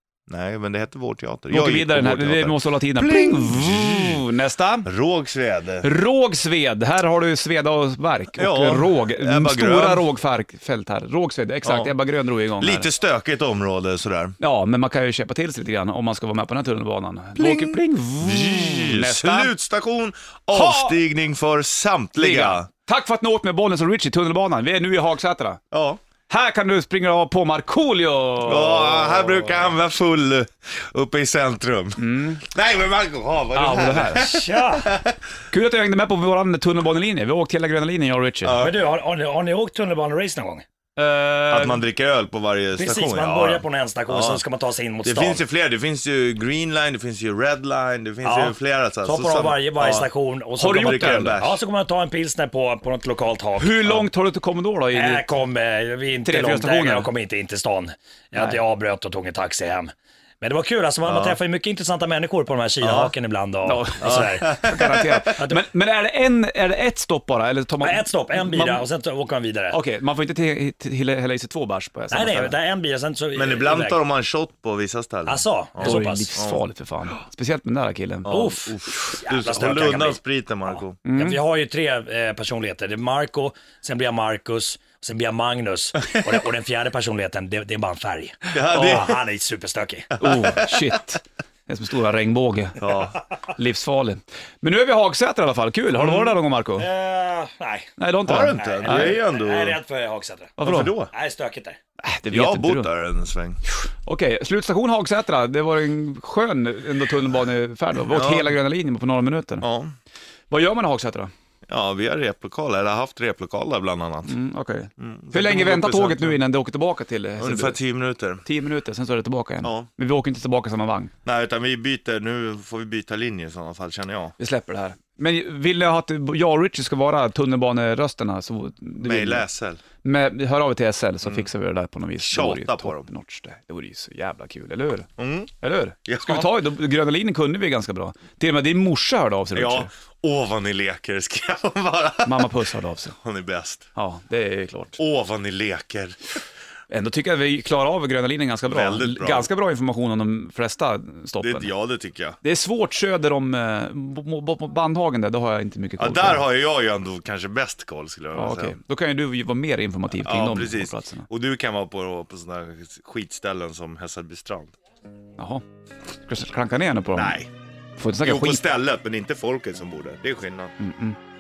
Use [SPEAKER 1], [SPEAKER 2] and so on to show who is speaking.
[SPEAKER 1] Nej, men det hette Vår Teater.
[SPEAKER 2] Vi åker
[SPEAKER 1] gick
[SPEAKER 2] vidare
[SPEAKER 1] på
[SPEAKER 2] den här,
[SPEAKER 1] Vår Teater.
[SPEAKER 2] vi måste hålla tiden.
[SPEAKER 1] Pling!
[SPEAKER 2] Pling! Nästa.
[SPEAKER 1] Rågsved.
[SPEAKER 2] Rågsved, här har du Sveda och verk och
[SPEAKER 1] Ja,
[SPEAKER 2] råg,
[SPEAKER 1] Ebba
[SPEAKER 2] stora
[SPEAKER 1] Grön.
[SPEAKER 2] rågfält här. Rågsved, exakt.
[SPEAKER 1] Ja.
[SPEAKER 2] Ebba Grön drog igång här.
[SPEAKER 1] Lite stökigt område
[SPEAKER 3] Mm,
[SPEAKER 1] sådär.
[SPEAKER 2] Ja, men man kan ju köpa till sig lite grann om man ska vara med på den här tunnelbanan. Då
[SPEAKER 1] Pling!
[SPEAKER 2] åker- pling. Nästa.
[SPEAKER 1] Slutstation, avstigning för samtliga.
[SPEAKER 2] Tack för att ni åkte med bollen som Richie, tunnelbanan. Vi är nu i Hagsätra.
[SPEAKER 1] Ja.
[SPEAKER 2] Här kan du springa av på Markoolio!
[SPEAKER 1] ja, här brukar han vara full uppe i centrum.
[SPEAKER 3] Mm.
[SPEAKER 1] Nej, men Marco, ja, vad är
[SPEAKER 2] Ja,
[SPEAKER 1] det
[SPEAKER 2] men det
[SPEAKER 1] här?
[SPEAKER 2] här. Tja! Kul att du hängde med på vår tunnelbanelinje. Vi har åkt hela gröna linjen, jag och Richie.
[SPEAKER 1] Ja.
[SPEAKER 3] Men du, har, har, ni, har ni åkt tunnelbanerace någon gång?
[SPEAKER 2] Eh,
[SPEAKER 1] Att man dricker öl på varje
[SPEAKER 3] Precis,
[SPEAKER 1] station.
[SPEAKER 3] man
[SPEAKER 1] ja.
[SPEAKER 3] börjar på en ändstation,
[SPEAKER 1] Ja.
[SPEAKER 3] sen ska man ta sig in mot
[SPEAKER 1] Det
[SPEAKER 3] stan.
[SPEAKER 1] finns ju fler, det finns ju green line, det finns ju red line, det finns
[SPEAKER 3] Ja.
[SPEAKER 1] ju flera. Så här.
[SPEAKER 3] Så
[SPEAKER 1] Så
[SPEAKER 3] hoppar de av
[SPEAKER 1] sam-
[SPEAKER 3] varje, varje
[SPEAKER 1] alltså, ja.
[SPEAKER 3] station och så
[SPEAKER 2] Har du
[SPEAKER 3] kommer-
[SPEAKER 2] gjort det,
[SPEAKER 1] eller?
[SPEAKER 3] Ja, så kommer man ta en pilsner på, på något lokalt hak.
[SPEAKER 2] Hur långt har du till kommit då? då in i-
[SPEAKER 3] Här kom, eh, vi är inte
[SPEAKER 2] Tre, fyra
[SPEAKER 3] långt
[SPEAKER 2] stationer.
[SPEAKER 3] där, jag kom inte in till stan. Jag, jag avbröt och tog en taxi hem. Men det var kul, alltså, man, man träffar ju mycket intressanta människor på de här Kina-haken ibland och, och sådär.
[SPEAKER 2] Garanterat. Men, men är, det en, är det ett stopp bara? Eller tar man...
[SPEAKER 3] Men Ett stopp, en bira
[SPEAKER 2] Man-
[SPEAKER 3] och sen t- åker man vidare.
[SPEAKER 2] Okej, man får inte till- till- hälla hälla i sig två bärs på samma
[SPEAKER 3] nej, nej,
[SPEAKER 2] ställe.
[SPEAKER 3] det är en bira, sen så
[SPEAKER 1] Men ibland
[SPEAKER 3] iväg.
[SPEAKER 1] tar de en shot på vissa ställen.
[SPEAKER 3] Alltså, det är
[SPEAKER 2] Då är
[SPEAKER 3] så
[SPEAKER 2] det
[SPEAKER 3] pass.
[SPEAKER 2] livsfarligt för fan. Speciellt med den där killen. Oh,
[SPEAKER 1] Ja,
[SPEAKER 3] Uff.
[SPEAKER 1] uff.
[SPEAKER 3] Jävla
[SPEAKER 1] Du,
[SPEAKER 3] stök
[SPEAKER 1] håll
[SPEAKER 3] jag kan
[SPEAKER 1] undan
[SPEAKER 3] bli.
[SPEAKER 1] spriten Marco.
[SPEAKER 3] Ja, vi har ju tre eh, personligheter. Det är Marco, sen blir jag Marcus, sen blir jag Magnus och, den, och den fjärde personligheten, det, det är bara en färg.
[SPEAKER 1] Ja,
[SPEAKER 3] Åh,
[SPEAKER 1] det-
[SPEAKER 3] han är superstökig. Eh,
[SPEAKER 2] Oh, shit. Det är som stora regnbåge.
[SPEAKER 1] Ja.
[SPEAKER 2] Livsfarlig. Men nu är vi i Hagsätra i alla fall. Kul. Har du varit där någon gång, Marco?
[SPEAKER 3] Eh, nej.
[SPEAKER 2] Nej, det har inte
[SPEAKER 1] Mm. Har du
[SPEAKER 2] det.
[SPEAKER 1] inte? Du
[SPEAKER 2] Nej.
[SPEAKER 1] är ju ändå...
[SPEAKER 3] Jag är rädd för Hagsätra.
[SPEAKER 2] Varför
[SPEAKER 1] Varför
[SPEAKER 2] då?
[SPEAKER 1] då?
[SPEAKER 3] Nej, stökigt där.
[SPEAKER 2] Äh, Det vet
[SPEAKER 1] Jag har
[SPEAKER 2] inte du.
[SPEAKER 1] bott där en sväng.
[SPEAKER 2] Okej, slutstation Hagsätra. Det var en skön ändå tunnelbanefärd. då. Vi har åkt
[SPEAKER 1] Ja.
[SPEAKER 2] hela gröna linjen på några minuter.
[SPEAKER 1] Ja.
[SPEAKER 2] Vad gör man i Hagsätra?
[SPEAKER 1] ja, vi har replokal, eller har haft replokal där bland annat.
[SPEAKER 2] Mm, okej. Hur länge väntar tåget nu innan det åker tillbaka till eh, Hässelby?
[SPEAKER 1] Ungefär tio minuter.
[SPEAKER 2] 10 minuter, sen så är det tillbaka igen.
[SPEAKER 1] Ja.
[SPEAKER 2] Men vi åker inte tillbaka i samma vagn.
[SPEAKER 1] Nej, utan vi byter, nu får vi byta linje i sådana fall känner jag.
[SPEAKER 2] Vi släpper det här. Men vill jag att jag och Richie ska vara tunnelbanerösterna så... det vill
[SPEAKER 1] Mejla
[SPEAKER 2] jag.
[SPEAKER 1] SL.
[SPEAKER 2] Men hör av er till SL så fixar vi det där på något vis.
[SPEAKER 1] Tjata
[SPEAKER 2] Det vore ju
[SPEAKER 1] på
[SPEAKER 2] top
[SPEAKER 1] dem.
[SPEAKER 2] Notch det. det vore ju så jävla kul, eller hur?
[SPEAKER 1] Mm.
[SPEAKER 2] Eller hur?
[SPEAKER 1] Ja.
[SPEAKER 2] Ska vi ta då, gröna linjen kunde vi ganska bra. Till och med din morsa hörde av sig
[SPEAKER 1] Ja,
[SPEAKER 2] Richie.
[SPEAKER 1] åh vad ni leker, skrev hon bara.
[SPEAKER 2] Mamma Puss hörde av sig.
[SPEAKER 1] Hon är bäst.
[SPEAKER 2] Ja, det är ju klart.
[SPEAKER 1] Åh vad ni leker.
[SPEAKER 2] Ändå tycker jag att vi klarar av gröna linjen ganska bra.
[SPEAKER 1] Väldigt bra.
[SPEAKER 2] Ganska bra information om de flesta stoppen.
[SPEAKER 1] Det, ja, det tycker jag.
[SPEAKER 2] Det är svårt söder om eh, bo- bo- bo- Bandhagen där, det har jag inte mycket
[SPEAKER 1] Ja,
[SPEAKER 2] koll
[SPEAKER 1] där
[SPEAKER 2] på.
[SPEAKER 1] har jag ju ändå kanske bäst koll skulle jag vilja
[SPEAKER 2] Ja,
[SPEAKER 1] säga.
[SPEAKER 2] okej. Då kan ju du vara mer informativ kring
[SPEAKER 1] Alltså. Ja,
[SPEAKER 2] de
[SPEAKER 1] precis.
[SPEAKER 2] platserna.
[SPEAKER 1] Och du kan vara på, på sådana här skitställen som Hässelbystrand.
[SPEAKER 2] Jaha. Ska jag klanka ner nu på dem?
[SPEAKER 1] Nej,
[SPEAKER 2] Får inte snacka
[SPEAKER 1] jo på
[SPEAKER 2] skit.
[SPEAKER 1] stället men inte folket som bor där. Det är skillnad.